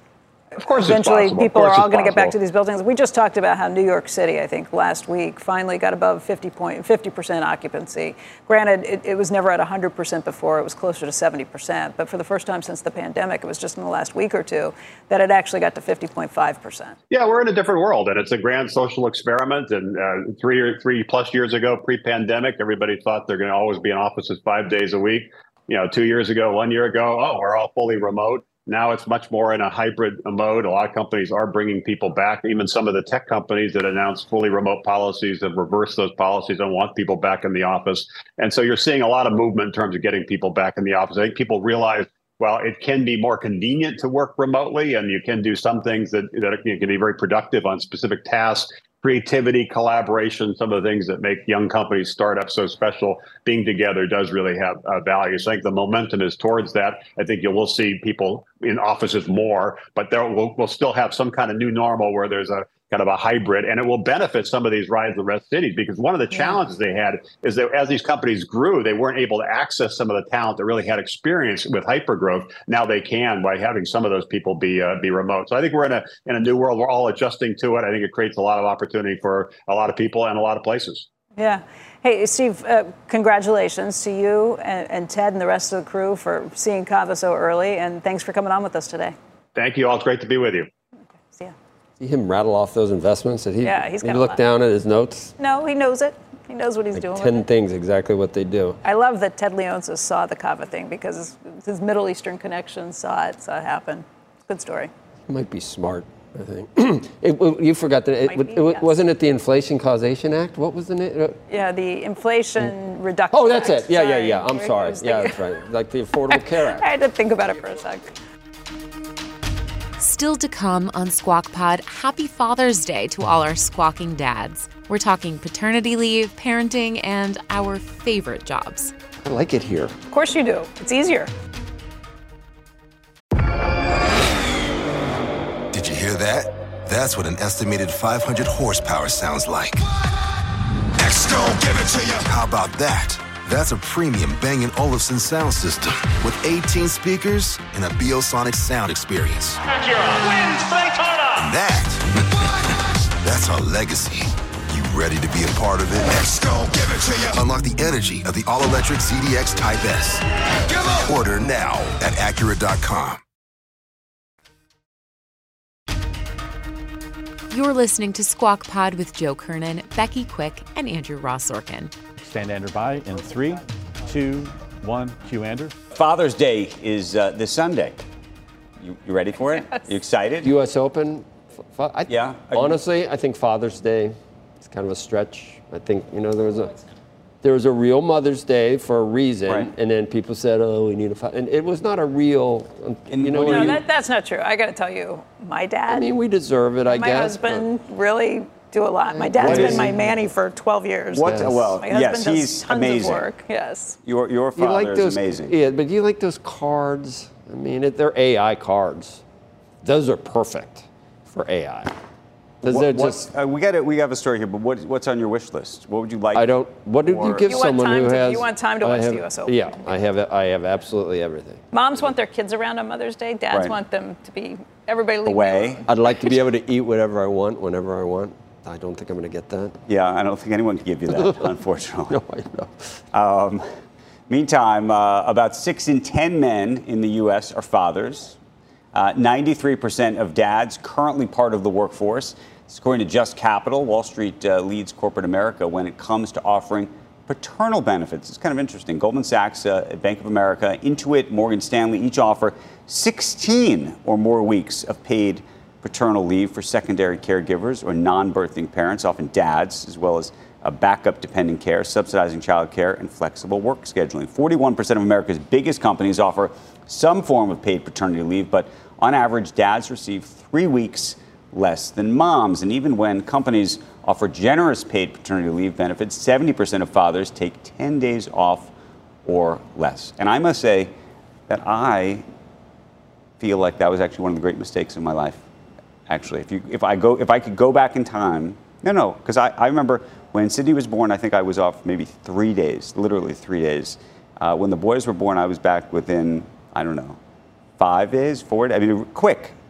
of course, eventually people are all going to get back to these buildings. We just talked about how New York City, I think, last week finally got above 50 point 50 percent occupancy. Granted, it, it, was never at 100 percent before; it was closer to 70 percent. But for the first time since the pandemic, it was just in the last week or two that it actually got to 50.5 percent. Yeah, we're in a different world, and it's a grand social experiment. And uh, three or three plus years ago, pre-pandemic, everybody thought they're going to always be in offices five days a week. You know, two years ago, one year ago, oh, we're all fully remote now it's much more in a hybrid mode. A lot of companies are bringing people back. Even some of the tech companies that announced fully remote policies have reversed those policies and want people back in the office. And so you're seeing a lot of movement in terms of getting people back in the office. I think people realize well, it can be more convenient to work remotely, and you can do some things that, that can be very productive on specific tasks creativity, collaboration, some of the things that make young companies, startups so special, being together does really have uh, value. So I think the momentum is towards that. I think you will see people in offices more, but there will we'll still have some kind of new normal where there's a kind of a hybrid, and it will benefit some of these rise and rest cities because one of the challenges they had is that as these companies grew, they weren't able to access some of the talent that really had experience with hypergrowth. Now they can by having some of those people be uh, be remote. So I think we're in a in a new world. We're all adjusting to it. I think it creates a lot of opportunity for a lot of people and a lot of places. Yeah. Hey, Steve, uh, congratulations to you and, and Ted and the rest of the crew for seeing Cava so early, and thanks for coming on with us today. Thank you all. It's great to be with you. See him rattle off those investments? Did he, Yeah, he's he got look lot. down at his notes? No, he knows it. He knows what he's doing. with 10 it. things, exactly what they do. I love that Ted Leonsis saw the Cava thing because his, his Middle Eastern connections saw it, saw it happen. Good story. He might be smart, I think. it, you forgot that it, it, be, yes. wasn't it the Inflation Causation Act? What was the name? Uh, yeah, the Inflation mm. Reduction. Oh, that's Act. it. Yeah, yeah, Sorry. yeah. I'm I sorry. Yeah, that's right. Like the Affordable Care Act. I had to think about it for a sec. Still to come on Squawk Pod, happy Father's Day to all our squawking dads. We're talking paternity leave, parenting, and our favorite jobs. I like it here. Of course you do. It's easier. Did you hear that? That's what an estimated 500 horsepower sounds like. Next, don't give it to you. How about that? That's a premium Bang & Olufsen sound system with 18 speakers and a Biosonic sound experience. And that, that's our legacy. You ready to be a part of it? Next, don't give it to you. Unlock the energy of the all-electric ZDX Type S. Order now at Acura.com. You're listening to Squawk Pod with Joe Kernen, Becky Quick, and Andrew Ross Sorkin. Stand Andrew by in three, two, one. Cue Andrew. Father's Day is uh, this Sunday. You, you ready for it? You excited? U.S. Open. f- f- I, Yeah. Honestly, I think Father's Day is kind of a stretch. I think you know there was a there was a real Mother's Day for a reason, Right. and then people said, "Oh, we need a," fa-. and it was not a real. And you know, No, you- that, that's not true. I got to tell you, my dad, I mean, we deserve it, I my guess. but- husband really do a lot. My dad's What been is- my manny for 12 years. What? Yes. Well, My husband yes, does he's tons amazing. of work. Yes. Your your You father like is those, amazing. Yeah, but you like those cards. I mean, it, they're AI cards. Those are perfect for AI. 'Cause What- they're just. uh, we got it. We have a story here, but what, what's on your wish list? What would you like? I don't. What did you give You someone who to- has? you want time to I watch the have- US Open. Yeah, I have. I have absolutely everything. Moms want their kids around on Mother's Day. Dads Right. want them to be everybody leave me Away. alone. I'd like to be able to eat whatever I want, whenever I want. I don't think I'm going to get that. Yeah, I don't think anyone can give you that, unfortunately. No, I know. Um, meantime, uh, about six in 10 men in the U.S. are fathers. Uh, 93% of dads currently part of the workforce. It's according to Just Capital. Wall Street uh, leads corporate America when it comes to offering paternal benefits. It's kind of interesting. Goldman Sachs, uh, Bank of America, Intuit, Morgan Stanley each offer 16 or more weeks of paid paternal leave for secondary caregivers or non birthing parents, often dads, as well as a backup dependent care, subsidizing child care, and flexible work scheduling. 41% of America's biggest companies offer some form of paid paternity leave, but on average, dads receive three weeks less than moms. And even when companies offer generous paid paternity leave benefits, 70% of fathers take 10 days off or less. And I must say that I feel like that was actually one of the great mistakes in my life. Actually, if you if I go if I could go back in time, no, no, because I, I remember when Sydney was born, I think I was off maybe three days, literally three days. Uh, when the boys were born, I was back within I don't know five days, four. days, I mean, quick.